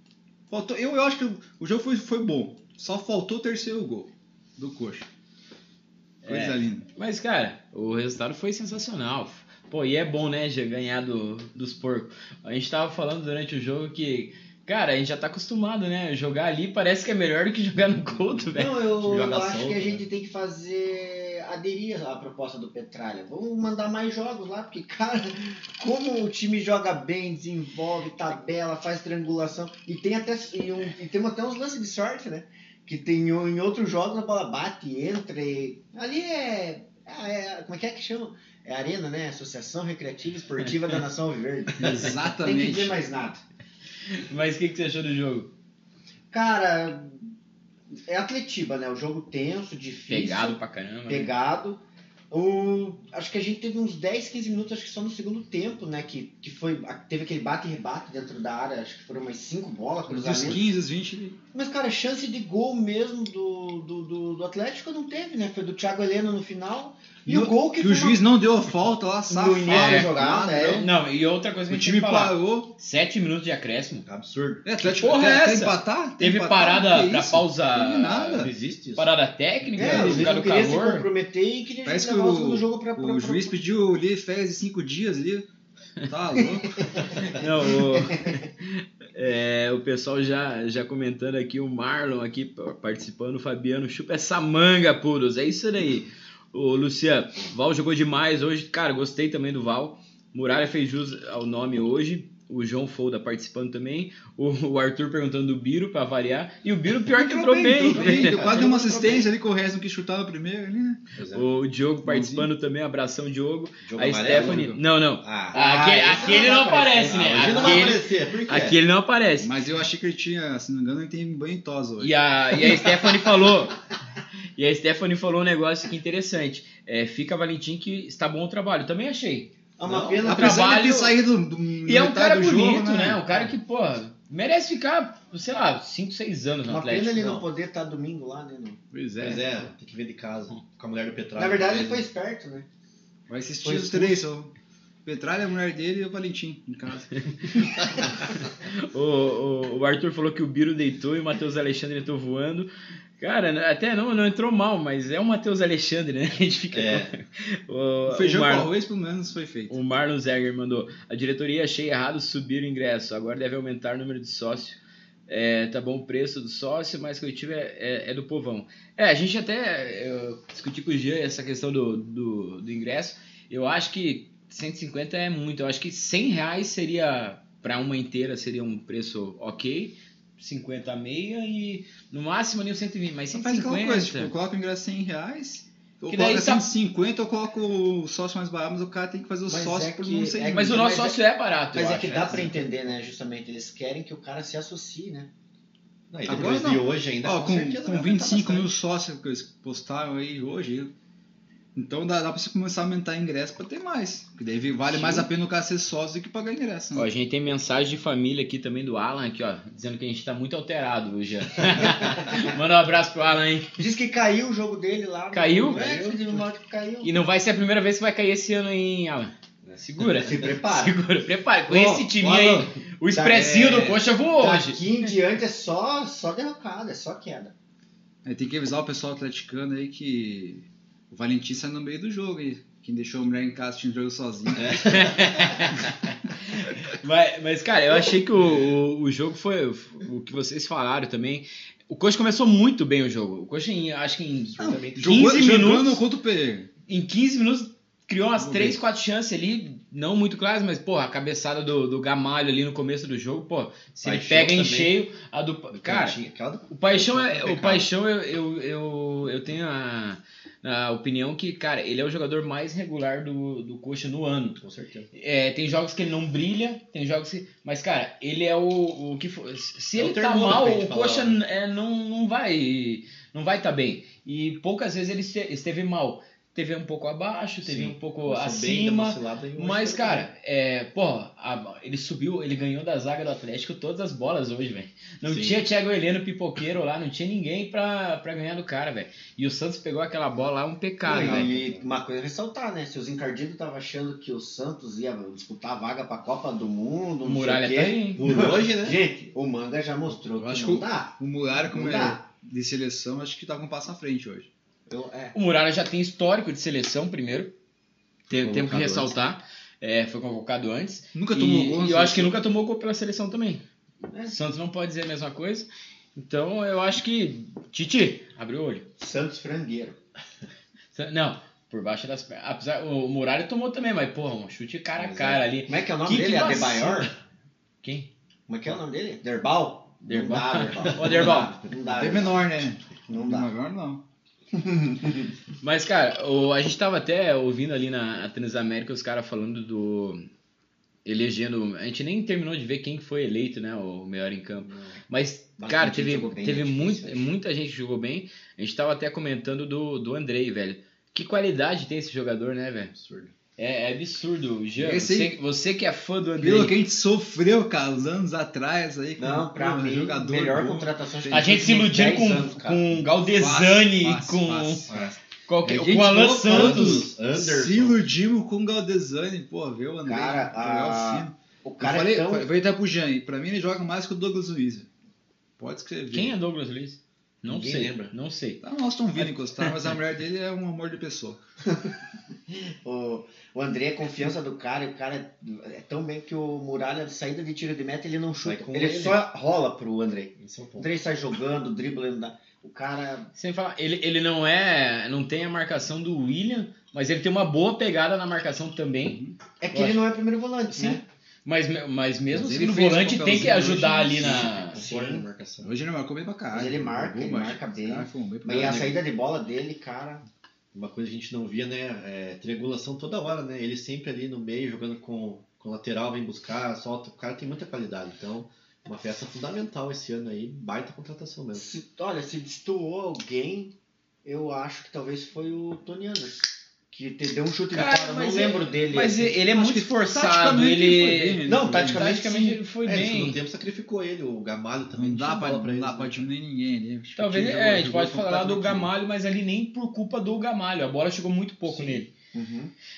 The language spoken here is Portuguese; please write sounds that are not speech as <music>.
Faltou, eu, eu acho que o jogo foi, foi bom. Só faltou o terceiro gol do Coxa. É, <laughs> Coisa linda. Mas, cara, o resultado foi sensacional. Pô, e é bom, né, já ganhar do, dos porcos. A gente tava falando durante o jogo que, cara, a gente já tá acostumado, né? Jogar ali parece que é melhor do que <laughs> jogar no Couto, velho. Não, eu, eu Joga acho solto, que a né? gente tem que fazer. aderir à proposta do Petralha. Vamos mandar mais jogos lá, porque, cara, como o time joga bem, desenvolve, tabela, faz triangulação. E tem até, e um, e tem até uns lances de sorte, né? Que tem um- em outros jogos a bola bate, entra e. Ali é. é- como é que é que chama? É Arena, né? Associação Recreativa e Esportiva da Nação Verde. Tem que dizer Exatamente. mais nada. Mas o que, que você achou do jogo? Cara, é Atletiba, né? O jogo tenso, difícil. Pegado pra caramba. né? pegado. O, acho que a gente teve uns 10, 15 minutos, acho que só no segundo tempo, né? Que, que foi, teve aquele bate e rebate dentro da área, acho que foram umas 5 bolas, Dos cruzamento. 15, os 20. Mas, cara, chance de gol mesmo do, do, do, do Atlético não teve, né? Foi do Thiago Helena no final. E No- o gol que, Que foi o uma- juiz não deu a falta lá, safado. início da é, jogada, ladrão. Não, e outra coisa que O a gente time time falar. parou. Sete minutos de acréscimo. Absurdo. É, Atlético porra quer- é quer essa? empatar? Quer Teve empatar? parada Que pra isso? pausa. Não teve nada. Não existe isso. Parada técnica, É, o por juiz causa não do queria se calor. comprometer e queria Parece que levar o segundo o- jogo pra, pra, O pra- juiz pediu ali férias de 5 dias ali. <laughs> Tá louco. Não, o, é, o pessoal já, já comentando aqui, o Marlon aqui p- participando, o Fabiano, chupa essa manga, puros. É isso daí. O Luciano, Val jogou demais hoje. Cara, gostei também do Val. Muralha fez jus ao nome hoje. O João Folda participando também. O, o Arthur perguntando do Biro pra variar. E o Biro, pior que entrou bem. entrou Deu quase deu uma assistência ali com o Rez não quis chutar no primeiro ali, né? Pois é. O Diogo participando também, abração Diogo. Jogo A amarelo? é Stephanie. Não, não. Ah, Ah, aquele, esse não aquele vai não aparece, aparecer. né? hoje não vai Aquele, aparecer. Por quê? aquele não aparece. Mas eu achei que ele tinha, se não me engano, ele tem banho em tosa hoje. E a, e a Stephanie falou. E a Stephanie falou um negócio que interessante. É, fica Valentim que está bom o trabalho. Também achei. É uma Não, pena a pra- presa- Apesar de trabalho- ter saído do, do E é um metade cara do jogo, bonito, né? Um cara que, pô, merece ficar, sei lá, 5, 6 anos no Uma pena Atlético. ele não não. poder estar domingo lá, né? não. Pois Pois é, tem que vir de casa. Com a mulher do Petralha. Na verdade, ele Né? foi esperto, né? Vai assistir Foi os três, só. Petralha, a mulher dele e o Valentim em casa. <laughs> O, o, o Arthur falou que o Biro deitou e o Matheus Alexandre entrou voando. Cara, até não, não entrou mal, mas é o Matheus Alexandre, né? <laughs> A gente fica. É. <laughs> O, O feijão o com Marlon- arroz, pelo menos, foi feito. O Marlon Zegger mandou. A diretoria achei errado subir o ingresso. Agora deve aumentar o número de sócio. É, tá bom o preço do sócio, mas coletivo é, é, é do povão. É, a gente até eu discuti com o Jean essa questão do, do, do ingresso. Eu acho que 150 é muito. Eu acho que 100 reais seria, para uma inteira, seria um preço ok. 50 a meia e no máximo um nem o 120, mas Você faz 150. aquela coisa, tipo, eu coloco o ingresso 100 reais, eu Que daí coloco tá- 150, eu coloco o sócio mais barato, mas o cara tem que fazer o Mas sócio é por que- não sei. é que- mas o nosso Mas é- sócio é barato. Mas eu é que acho, dá né? pra entender, né? Justamente, eles querem que o cara se associe, né? Tá Não, e Agora depois não. de hoje ainda. Ó, com, certeza vai com aumentar 25 mil bastante. sócios que eles postaram aí hoje. Então dá, dá pra você começar a aumentar ingresso pra ter mais. Que daí vale Sim. mais a pena o cara ser sócio do que pagar ingresso. né? Ó, a gente tem mensagem de família aqui também do Alan, aqui, ó, dizendo que a gente tá muito alterado hoje. <laughs> ó. Manda um abraço pro Alan, hein? Diz que caiu o jogo dele lá. Caiu? Não é, que o Náutico caiu. E não vai ser a primeira vez que vai cair esse ano, hein, Alan? Né, Segura. Se prepara. Segura, prepara. Com Ó, esse time aí, Alan, o expressinho tá- do Coxa voou hoje. Daqui em diante é só, só derrocada, é só queda. É, tem que avisar o pessoal atleticano aí que o Valentim sai no meio do jogo aí. Quem deixou a mulher em casa tinha jogo sozinho. Mas, mas, cara, eu achei que o, o, o jogo foi o que vocês falaram também. O Coxa começou muito bem o jogo. O Coxa, em- acho que em Absolutamente. <laughs> Jogou- 15 minutos. Jogando contra o Pereira. em 15 minutos criou umas Vamos 3, 4 chances ali, não muito claras, mas, porra, a cabeçada do, do Gamalho ali no começo do jogo, pô, se ele Paixão pega em também. cheio, a do. Pa- Cara, Tinha aquela- o Paixão é. O Paixão impecável. Paixão, eu, eu, eu, eu tenho a, a opinião que, cara, ele é o jogador mais regular do, do Coxa no ano. Com certeza. É, tem jogos que ele não brilha, tem jogos que. Mas, cara, ele é o, o que for. Se É o ele tá termômetro mal, que a gente o fala, Coxa né? é, não, não vai. Não vai tá bem. E poucas vezes ele este- esteve mal. teve um pouco abaixo, teve Sim. um pouco Começou bem, deu acima. uma um oscilada e hoje Mas, tá- cara, é, porra, a- ele subiu, ele ganhou da zaga do Atlético todas as bolas hoje, velho. Não Sim. tinha Thiago Heleno pipoqueiro lá, não tinha ninguém pra, pra ganhar do cara, velho. E o Santos pegou aquela bola lá, um pecado, Não, velho. e uma coisa é ressaltar, né? Se os encardidos estavam achando que o Santos ia disputar a vaga pra Copa do Mundo, O não Muralha sei tá o quê. aí. Por hoje, <laughs> né? Gente, o Manga já mostrou Eu que acho não que dá. O Muralha, como Não é dá. de seleção, acho que tá com um passo à frente hoje. Eu- é. O Muralha já tem histórico de seleção, primeiro. Tem, temos que Convocado ressaltar. É, foi convocado antes. Nunca e, tomou gol. né, na e eu acho que seleção. nunca tomou gol pela seleção também. É. O Santos não pode dizer a mesma coisa. Então eu acho que. Titi, abriu o olho. Santos frangueiro. Sa- Não, por baixo das pernas. Apesar, o Muralha tomou também, mas porra, um chute cara a Mas cara ali. Como é que é o nome Que- que dele? vacilo. Adebayor? Quem? Como é que é o nome dele? Derbal? Derbal. Não dá, Derbal. Ô, Derbal. Não dá. Até Derbal. menor, né? Não dá. Menor não. Mas, cara, o- a gente tava até ouvindo ali na Transamérica os caras falando do. Elegendo. A gente nem terminou de ver quem foi eleito, né? O melhor em campo. Mas, Bastante cara, gente teve, jogou bem, teve né? muito, Difícil, né? muita gente que jogou bem. A gente tava até comentando do, do Andrei, velho. Que qualidade tem esse jogador, né, velho? Absurdo. É, é absurdo. Jean, Esse- você, você que é fã do Andrei. Pelo que a gente sofreu, cara, uns anos atrás aí. com- Não, pra com mim, jogador melhor bom. contratação de A gente se iludindo 10 com, um anos, cara. com Galdesani, Fácil, fácil, com, fácil, fácil. qualquer- É gente com Alan boa, Santos. Santos, Anderson. Se iludimos com o Galdesani, pô, vê o André. Cara, Gabriel a- Fino. O Eu cara falei, é tão... falei até pro Jean, e pra mim ele joga mais que o Douglas Luiz. Pode escrever. Quem é Douglas Luiz? Não Ninguém sei. lembra. Não sei. Tá no Aston Villa encostado, mas a mulher dele é um amor de pessoa. O, o André, a confiança do cara, e o cara é tão bem que o Muralha, saída de tiro de meta, ele não chuta. Vai com Ele, ele. só rola pro André. Esse é um O ponto. André sai jogando, driblando. dá- O cara. Sem falar, ele, ele não é. Não tem a marcação do William, mas ele tem uma boa pegada na marcação também. É que Eu ele não é primeiro volante, Sim. né? Mas, me- mas mesmo Mas sendo ele no fez volante, tem que papelzinho ajudar hoje, ali né? na. Concorda Sim. na marcação. Hoje ele marcou bem pra caralho. Mas ele marca, Jogou, ele mas marca os bem. caras foram um bem pra Mas a caralho. saída de bola dele, cara. Uma coisa que a gente não via, né? É, triangulação toda hora, né? Ele sempre ali no meio, jogando com, com lateral, vem buscar, solta. O cara tem muita qualidade. Então, uma peça fundamental esse ano aí. Baita contratação mesmo. Se, olha, se destoou alguém, eu acho que talvez foi o Tony Anderson. Que te deu um chute Cara, de fora, eu não mas lembro ele- dele. Mas assim. ele ele é Acho muito que esforçado, taticamente ele foi ele. bem, né? Não, taticamente, Taticamente sim. ele foi É, no segundo bem. tempo sacrificou ele. O Gamalho também Não dá tinha pra, bola não dá eles, pra né? diminuir ninguém ali. Acho que Talvez, o time é, a jogou- gente pode jogou falar lá do completamente. Gamalho, mas ali nem por culpa do Gamalho. A bola chegou muito pouco Sim. nele. Uhum.